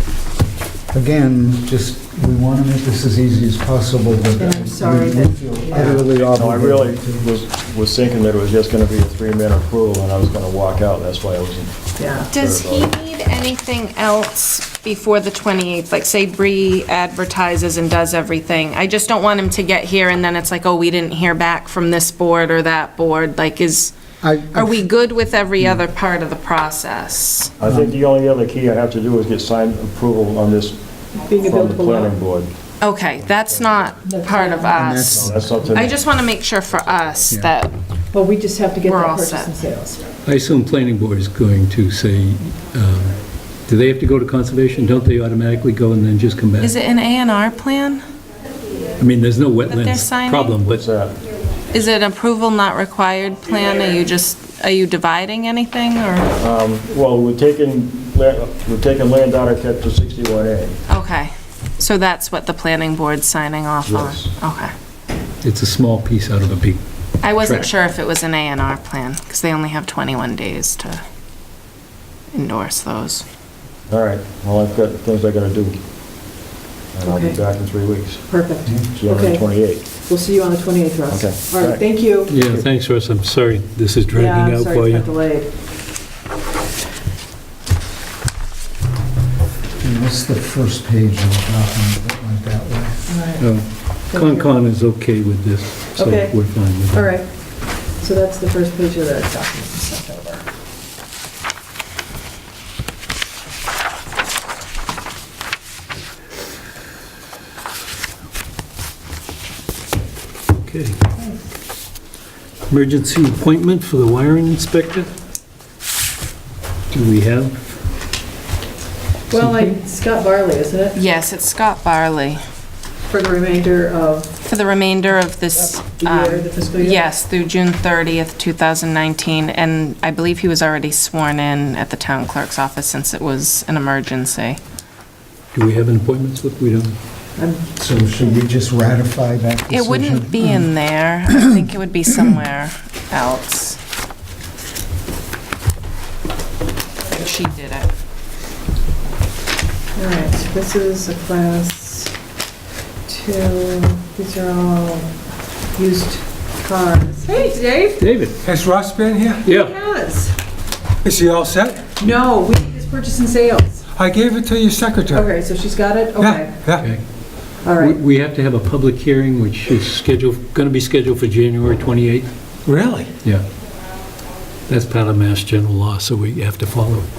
Again, just, we want to make this as easy as possible, but. And I'm we- sorry we that- feel yeah. Utterly No, I really obligated. was, was thinking that it was just going to be a three-minute approval and I was going to walk out. That's why I wasn't Yeah. Does he need anything else before the 28th? Like, say Bree advertises and does everything. I just don't want him to get here and then it's like, oh, we didn't hear back from this board or that board. Like, is, I- I- are we good with every other part of the process? I think the only other key I have to do is get signed approval on this Being a from the buildable lot. planning board. Okay, that's not part of us. That's up to I me. just want to make sure for us that, Well, we just have to get We're that all purchase set. and sales. I assume planning board is going to say, um, do they have to go to conservation? Don't they automatically go and then just come back? is it an A and R plan? I mean, there's no they're wetlands signing? problem, but What's that? Is it an approval not required plan? Are you just, are you dividing anything or? Well, we're taking, la- we're taking land out of chapter 61A. Okay, so that's what the planning board's signing off on? Yes. Okay. it's a small piece out of a big I wasn't Correct. sure if it was an A and R plan, because they only have 21 days to endorse those. All right, well, I've got things I gotta do. And I'll be Okay. back in three weeks, Perfect. January Okay. 28th. We'll see you on the 28th, Russ. Okay. All right, thank you. Yeah, thanks, Russ. I'm sorry this is dragging out for Yeah, you. I'm sorry it's been delayed. And What's the first page of the document that went that way? All right. Uh, Thank you. Concon is okay with this, so Okay. we're fine with it. All right, so that's the first page of the document we sent over. Okay. Emergency appointment for the wiring inspector? Do we have? Well, like Scott Barley, isn't it, Yes, it's Scott Barley. for the remainder of For the remainder of this... the um, year, the fiscal year? Yes, through June 30th, 2019, and I believe he was already sworn in at the town clerk's office since it was an emergency. Do we have an appointment slip? We don't. I'm- So should we just ratify that decision? It wouldn't be in there. I think it would be somewhere else. She did it. All right, so this is a class two, these are all used cars. Hey, Dave. David? Has Ross been here? Yeah. Yes. Is he all set? No, we need this purchase and sales. I gave it to your secretary. Okay, so she's got it? Okay, Yeah, yeah. Okay. all We right. we have to have a public hearing, which is scheduled, going to be scheduled for January 28th? Really? Yeah. That's part of Mass General Law, so we have to follow it.